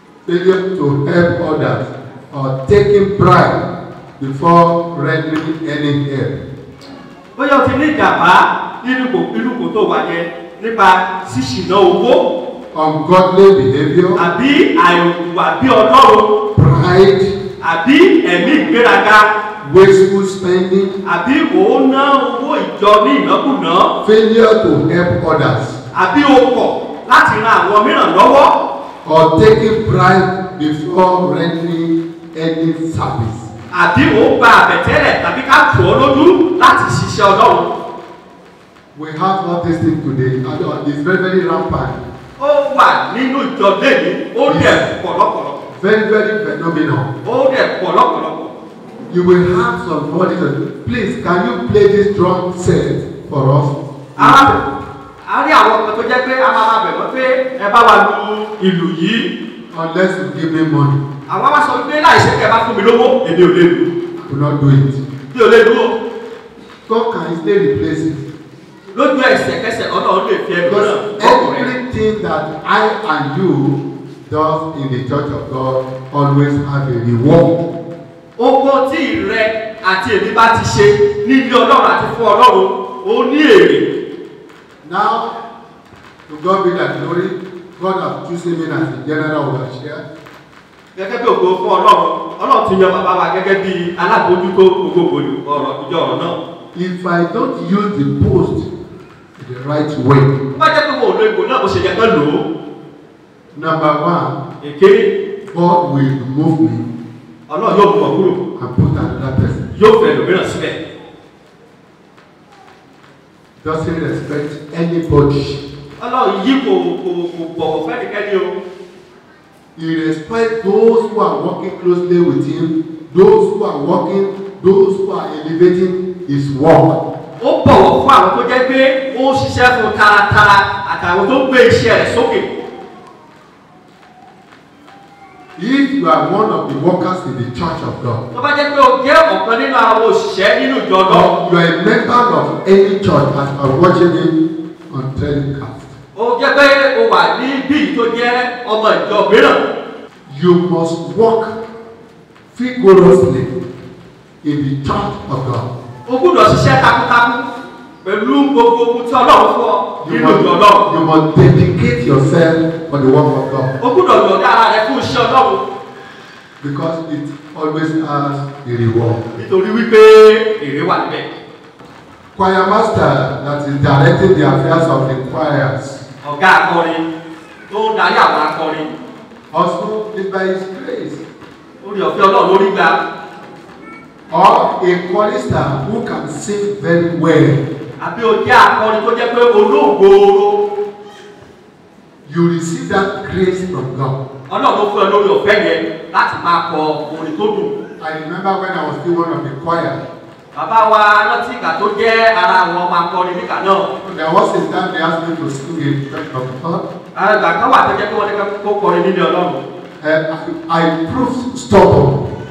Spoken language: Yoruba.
failure to help others, or taking bribe before rendering any help. bóyá o ti ní ìjàmbá nínú kò tó wà yẹn nípa ṣíṣìnà owó Ungodly behavior, àbí àìwà bí ọlọ́run. Pride, àbí ẹ̀mí ìgbéraga. Wasteful spending, àbí òun ná owó ìjọ ní ìnákùná. Failure to help others, àbí okọ̀ láti ran àwọn mìíràn lọ́wọ́. Or taking bribe before rendering any service. àbí òun gba àbẹ̀tẹ́lẹ̀ tàbí ká tù ọ́ lójú láti ṣiṣẹ́ ọlọ́run. We have all these things today. Know It's very, very rampant. Ó wà nínú ìjọ lẹ́yìn ó dẹ̀ pọ̀lọ́pọ̀lọ́ Very, very phenomenal. ó dẹ̀ pọ̀lọ́pọ̀lọpọ̀ You will have somebody that, please, can you play this drum set for us? a rí àwọn kan tó jẹ́ pé a máa bẹ̀ wọ́n pé ẹ bá wa lu ìlú yìí Unless you give me money, àwọn wá sọ wípé láìsẹ́ kẹ́ bá fún mi lówó èmi ò lè lù I will not do it. mi ò lè lù ó God can easily replace it. Lójú ẹsẹ̀kẹsẹ̀ ọlọ́run lè fi ẹgbẹ́ náà ọkùnrin everything that I and you does in the church of God always have a reward. ogun tí ìrẹ àti èmi bá ti ṣe nílé ọlọ́run àti fún ọlọ́run ó ní èrè Now, to God be the glory, God has chosen me as the general overseer. gẹ́gẹ́ bí ògo fún ọlọ́run ọlọ́run ti yan bàbá wa gẹ́gẹ́ bí alábòójútó gbogbogbò ọ̀rọ̀ ìjọ ọ̀rọ̀ náà If I don't use the post right way, tó bá jẹ́ pé wọn ò lo egbò náà bó ṣe yẹ kán lò ó. Number one, èkéde God will remove me. Ọlọ́run yóò mú ọ kúrò. And put another person. yóò fẹ́ lòmíràn síbẹ̀. Doesn't respect anybody. ọlọ́run yìí kò kò kò bọ̀wọ̀ fẹ́nikẹ́ni o. He respects those who are working closely with him, those who are working, those who are elevating his work. Ó bọ̀wọ̀ fún àwọn tó jẹ́ pé ó ń ṣiṣẹ́ fún taratara àtàwọn tó gbé iṣẹ́ rẹ̀ sókè. If you are one of the workers in the church of God, tó bá jẹ́ pé o jẹ́ ọ̀kan nínú àwọn òṣìṣẹ́ nínú ìjọ náà you are a member of any church as are watching it on telecast, ó jẹ́ pé o wà ní bí tó jẹ́ ọmọ ìjọ mìíràn. You must work vigorously in the church of God. O gbúdọ̀ ṣiṣẹ́ takuntakun pẹ̀lú gbogbo ohun tí ọlọ́run fún ọ nínú ìjọ must, náà you must dedicate yourself for the work of God. O gbúdọ̀ yọ̀ọ̀dá ara rẹ fún iṣẹ́ ọlọ́run. Because it always has a reward. nítorí wípé èrè wà níbẹ̀. Choir master that is directing the affairs of the choirs. Ọ̀gá akọrin tó ń darí àwọn akọrin. Also is by his grace. orí ọ̀fẹ́ ọlọ́run lórí gba Or a chorister who can sing very well. àbí o jẹ́ akọrin tó jẹ́ pé olóògbòòrò You receive that grace from God. ọlọ́run fún ẹ lórí ọ̀fẹ́ yẹn láti máa kọ orin tó dùn I remember when I was still one of the choir. bàbá wa rántí ìgbà tó jẹ́ ara àwọn ọmọ akọrin nígbà náà There was a time they asked me to sing in church of God. àgbà kan wà tó jẹ́ pé wọ́n ní kó kọrin nílé ọlọ́run And I, proved stubborn.